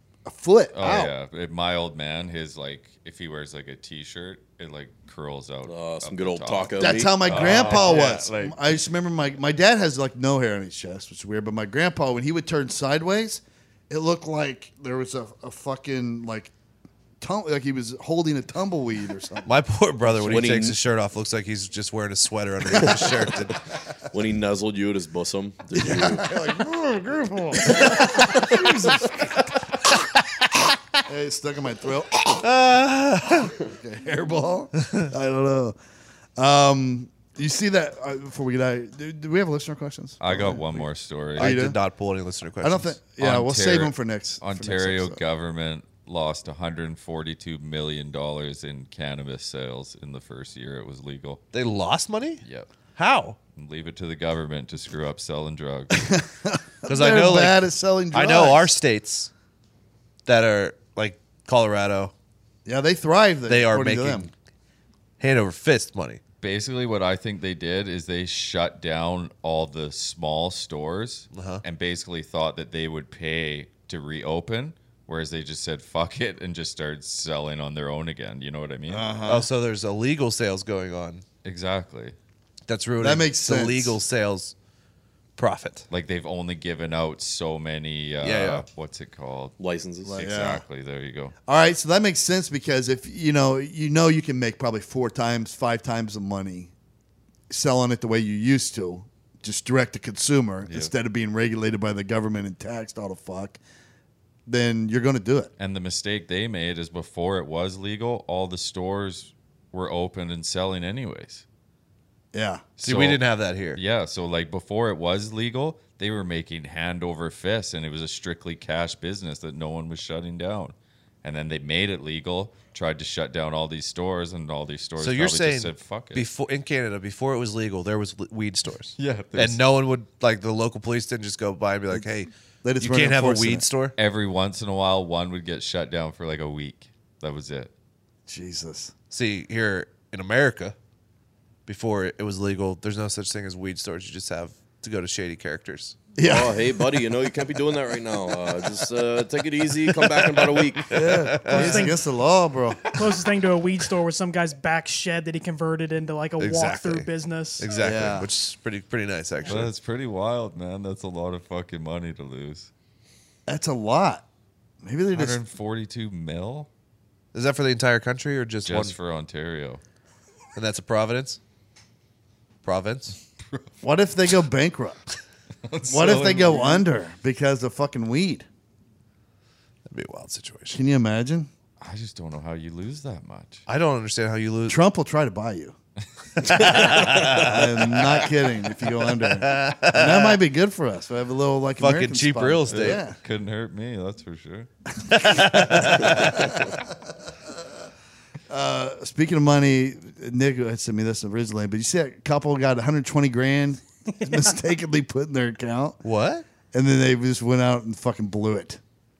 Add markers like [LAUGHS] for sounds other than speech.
a foot Oh out. yeah, It- my old man, his like if he wears like a t-shirt, it like curls out. Uh, some up good the old top. taco. That's meat. how my grandpa Oh, yeah, was. like- I just remember my my dad has like no hair on his chest, which is weird. But my grandpa, when he would turn sideways, it looked like there was a, a fucking like tum- like he was holding a tumbleweed or something. My poor brother, when, When he, he takes kn- his shirt off, looks like he's just wearing a sweater [LAUGHS] underneath his shirt. when he nuzzled you at his bosom. Did [LAUGHS] you, like, "Oh, grandpa. [LAUGHS] Jesus. [LAUGHS] Hey, it's stuck in my throat. [LAUGHS] Like a hairball. I don't know. Um, you see that uh, before we get out? Do, do we have listener questions? I got one more story. I do? did not pull any listener I questions. don't think. Yeah, we'll save them for next. for next Ontario episode. government lost 142 million dollars in cannabis sales in the first year it was legal. they lost money. Yep. How? And leave it to the government to screw up selling drugs. Because I They're know like, bad at selling. I Drugs. know our states that are like Colorado. Yeah, they thrive. They are according to making them. hand over fist money. basically what I think they did is they shut down all the small stores Uh-huh. and basically thought that they would pay to reopen, whereas they just said fuck it and just started selling on their own again. You know what I mean? Oh, so there's illegal sales going on. Exactly. That's ruining That makes the sense. legal sales profit. Like they've only given out so many. Uh, Yeah, yeah. What's it called? licenses. Exactly. There you go. All right, so that makes sense because if you know, you know, you can make probably four times, five times the money selling it the way you used to, just direct to consumer instead of being regulated by the government and taxed all the fuck. Then you're going to do it. And the mistake they made is before it was legal, all the stores were open and selling anyways. Yeah, See, we So- didn't have that here. Yeah, so like before it was legal, they were making hand over fist and it was a strictly cash business that no one was shutting down. And then they made it legal, tried to shut down all these stores and all these stores So you're probably saying just said fuck it. before in Canada, before it was legal, there was l- weed stores. Yeah, there's- and no one would like the local police didn't just go by and be like, "Hey, They just you weren't can't have a enforcing weed it. store." Every once in a while one would get shut down for like a week. That was it. Jesus. See, here in America, before it was legal, there's no such thing as weed stores. You just have to go to shady characters. [LAUGHS] Yeah, Oh, hey, buddy, you know you can't be doing that right now. Uh, just uh, take it easy. Come back in about a [LAUGHS] week. it's against the law, bro. Closest thing to a weed store was some guy's back shed that he converted into like a Exactly. walkthrough business. Exactly, Yeah. which is pretty pretty nice actually. That's pretty wild, man. That's a lot of fucking money to lose. That's a lot. Maybe they just 142 mil Is that for the entire country or just, one? just for Ontario. and that's a Providence. Province. What if they go [LAUGHS] bankrupt? what if they go under because of fucking weed? That'd be a wild situation. Can you imagine? I just don't know how you lose that much. I don't understand how you lose. Trump will try to buy you. I'm not kidding. If you go under, and that might be good for us. We have a little like Fucking American cheap spot. real estate. Yeah, Couldn't hurt me, that's for sure. Speaking of money, Nick had sent me this originally, but you see that couple got 120 grand [LAUGHS] mistakenly put in their account, What? and then they just went out and fucking blew it.